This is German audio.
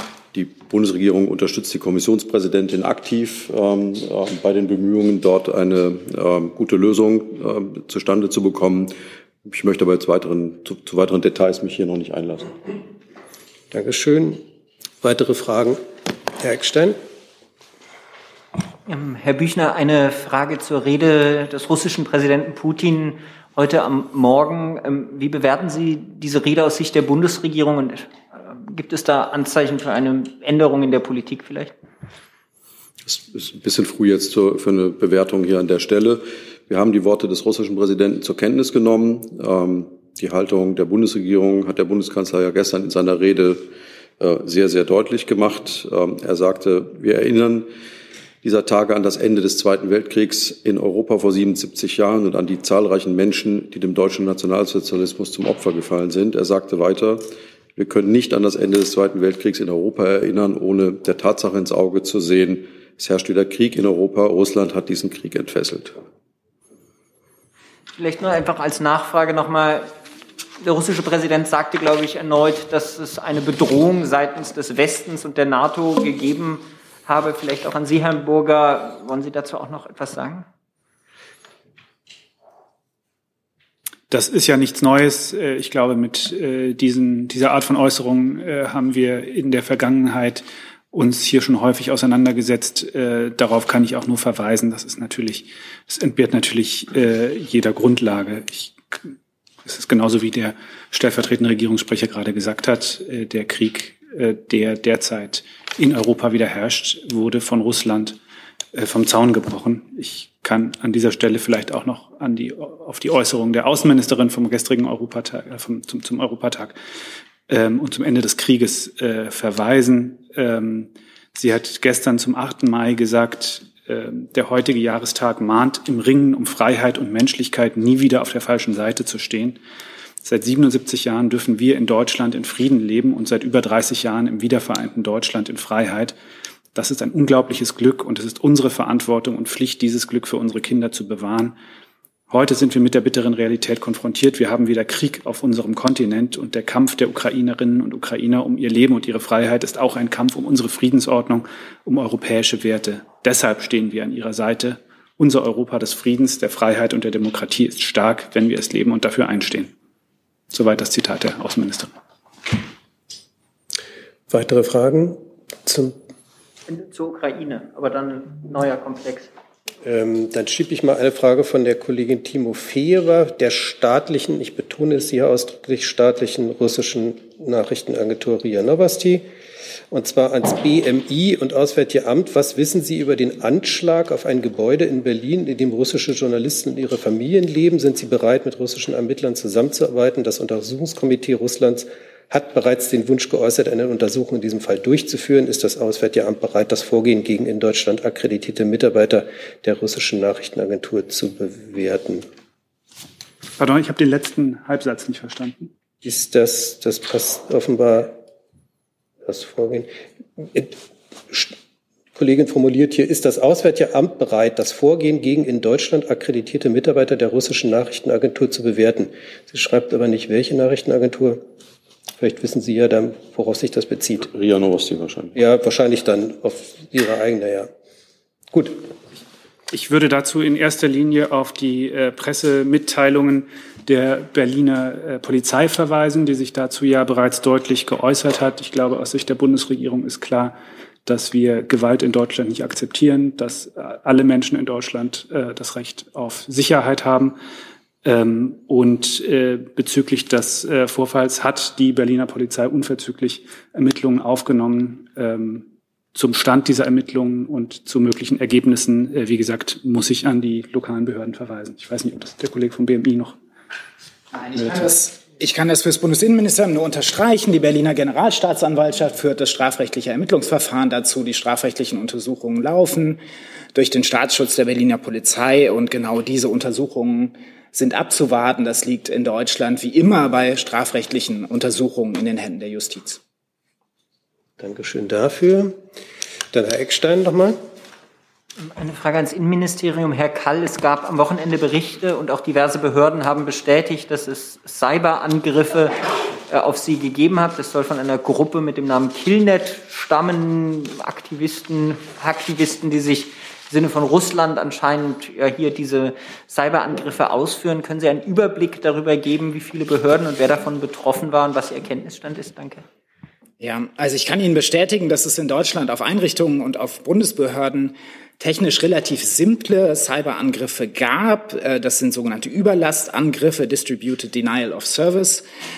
die Bundesregierung unterstützt die Kommissionspräsidentin aktiv ähm, äh, bei den Bemühungen, dort eine äh, gute Lösung äh, zustande zu bekommen. Ich möchte aber jetzt weiteren, zu, zu weiteren Details mich hier noch nicht einlassen. Dankeschön. Weitere Fragen? Herr Eckstein. Ähm, Herr Büchner, eine Frage zur Rede des russischen Präsidenten Putin heute am Morgen. Ähm, wie bewerten Sie diese Rede aus Sicht der Bundesregierung und äh, gibt es da Anzeichen für eine Änderung in der Politik vielleicht? Es ist ein bisschen früh jetzt für eine Bewertung hier an der Stelle. Wir haben die Worte des russischen Präsidenten zur Kenntnis genommen. Ähm, die Haltung der Bundesregierung hat der Bundeskanzler ja gestern in seiner Rede äh, sehr, sehr deutlich gemacht. Er sagte, wir erinnern dieser Tage an das Ende des Zweiten Weltkriegs in Europa vor 77 Jahren und an die zahlreichen Menschen, die dem deutschen Nationalsozialismus zum Opfer gefallen sind. Er sagte weiter, wir können nicht an das Ende des Zweiten Weltkriegs in Europa erinnern, ohne der Tatsache ins Auge zu sehen, es herrscht wieder Krieg in Europa. Russland hat diesen Krieg entfesselt. Vielleicht nur einfach als Nachfrage nochmal. Der russische Präsident sagte, glaube ich, erneut, dass es eine Bedrohung seitens des Westens und der NATO gegeben hat habe. Vielleicht auch an Sie, Herrn Burger. Wollen Sie dazu auch noch etwas sagen? Das ist ja nichts Neues. Äh, ich glaube, mit äh, diesen, dieser Art von Äußerungen äh, haben wir in der Vergangenheit uns hier schon häufig auseinandergesetzt. Darauf kann ich auch nur verweisen. Das ist natürlich, es entbehrt natürlich jeder Grundlage. Ich, es ist genauso wie der stellvertretende Regierungssprecher gerade gesagt hat. Der Krieg äh, der derzeit in Europa wieder herrscht, wurde von Russland äh, vom Zaun gebrochen. Ich kann an dieser Stelle vielleicht auch noch an die, auf die Äußerung der Außenministerin vom gestrigen Europatag, äh, vom, zum, zum Europatag ähm, und zum Ende des Krieges äh, verweisen. Ähm, sie hat gestern zum 8. Mai gesagt, äh, der heutige Jahrestag mahnt im Ringen um Freiheit und Menschlichkeit nie wieder auf der falschen Seite zu stehen. Seit 77 Jahren dürfen wir in Deutschland in Frieden leben und seit über 30 Jahren im wiedervereinten Deutschland in Freiheit. Das ist ein unglaubliches Glück und es ist unsere Verantwortung und Pflicht, dieses Glück für unsere Kinder zu bewahren. Heute sind wir mit der bitteren Realität konfrontiert. Wir haben wieder Krieg auf unserem Kontinent und der Kampf der Ukrainerinnen und Ukrainer um ihr Leben und ihre Freiheit ist auch ein Kampf um unsere Friedensordnung, um europäische Werte. Deshalb stehen wir an ihrer Seite. Unser Europa des Friedens, der Freiheit und der Demokratie ist stark, wenn wir es leben und dafür einstehen. Soweit das Zitat der Außenministerin. Weitere Fragen zum zur Ukraine, aber dann ein neuer Komplex. Ähm, dann schiebe ich mal eine Frage von der Kollegin Timofeeva, der staatlichen, ich betone es hier ausdrücklich, staatlichen russischen Nachrichtenagentur RIA Novosti und zwar ans BMI und Auswärtige Amt. Was wissen Sie über den Anschlag auf ein Gebäude in Berlin, in dem russische Journalisten und ihre Familien leben? Sind Sie bereit, mit russischen Ermittlern zusammenzuarbeiten? Das Untersuchungskomitee Russlands hat bereits den Wunsch geäußert, eine Untersuchung in diesem Fall durchzuführen. Ist das Auswärtige Amt bereit, das Vorgehen gegen in Deutschland akkreditierte Mitarbeiter der russischen Nachrichtenagentur zu bewerten? Pardon, ich habe den letzten Halbsatz nicht verstanden. Ist das, das passt offenbar das Vorgehen. Kollegin formuliert hier, ist das Auswärtige Amt bereit, das Vorgehen gegen in Deutschland akkreditierte Mitarbeiter der russischen Nachrichtenagentur zu bewerten? Sie schreibt aber nicht, welche Nachrichtenagentur. Vielleicht wissen Sie ja dann, worauf sich das bezieht. RIA Novosti wahrscheinlich. Ja, wahrscheinlich dann auf Ihre eigene, ja. Gut. Ich würde dazu in erster Linie auf die äh, Pressemitteilungen der Berliner äh, Polizei verweisen, die sich dazu ja bereits deutlich geäußert hat. Ich glaube, aus Sicht der Bundesregierung ist klar, dass wir Gewalt in Deutschland nicht akzeptieren, dass äh, alle Menschen in Deutschland äh, das Recht auf Sicherheit haben. Ähm, und äh, bezüglich des äh, Vorfalls hat die Berliner Polizei unverzüglich Ermittlungen aufgenommen. Ähm, zum Stand dieser Ermittlungen und zu möglichen Ergebnissen, äh, wie gesagt, muss ich an die lokalen Behörden verweisen. Ich weiß nicht, ob das der Kollege vom BMI noch Nein, ich kann das, ich kann das für das Bundesinnenministerium nur unterstreichen. Die Berliner Generalstaatsanwaltschaft führt das strafrechtliche Ermittlungsverfahren dazu. Die strafrechtlichen Untersuchungen laufen durch den Staatsschutz der Berliner Polizei. Und genau diese Untersuchungen sind abzuwarten. Das liegt in Deutschland wie immer bei strafrechtlichen Untersuchungen in den Händen der Justiz. Dankeschön dafür. Dann Herr Eckstein nochmal. Eine Frage ans Innenministerium. Herr Kall, es gab am Wochenende Berichte und auch diverse Behörden haben bestätigt, dass es Cyberangriffe äh, auf Sie gegeben hat. Das soll von einer Gruppe mit dem Namen Killnet stammen. Aktivisten, Aktivisten, die sich Sinne von Russland anscheinend ja, hier diese Cyberangriffe ausführen. Können Sie einen Überblick darüber geben, wie viele Behörden und wer davon betroffen war und was Ihr Erkenntnisstand ist? Danke. Ja, also ich kann Ihnen bestätigen, dass es in Deutschland auf Einrichtungen und auf Bundesbehörden technisch relativ simple Cyberangriffe gab. Äh, das sind sogenannte Überlastangriffe, Distributed Denial of Service.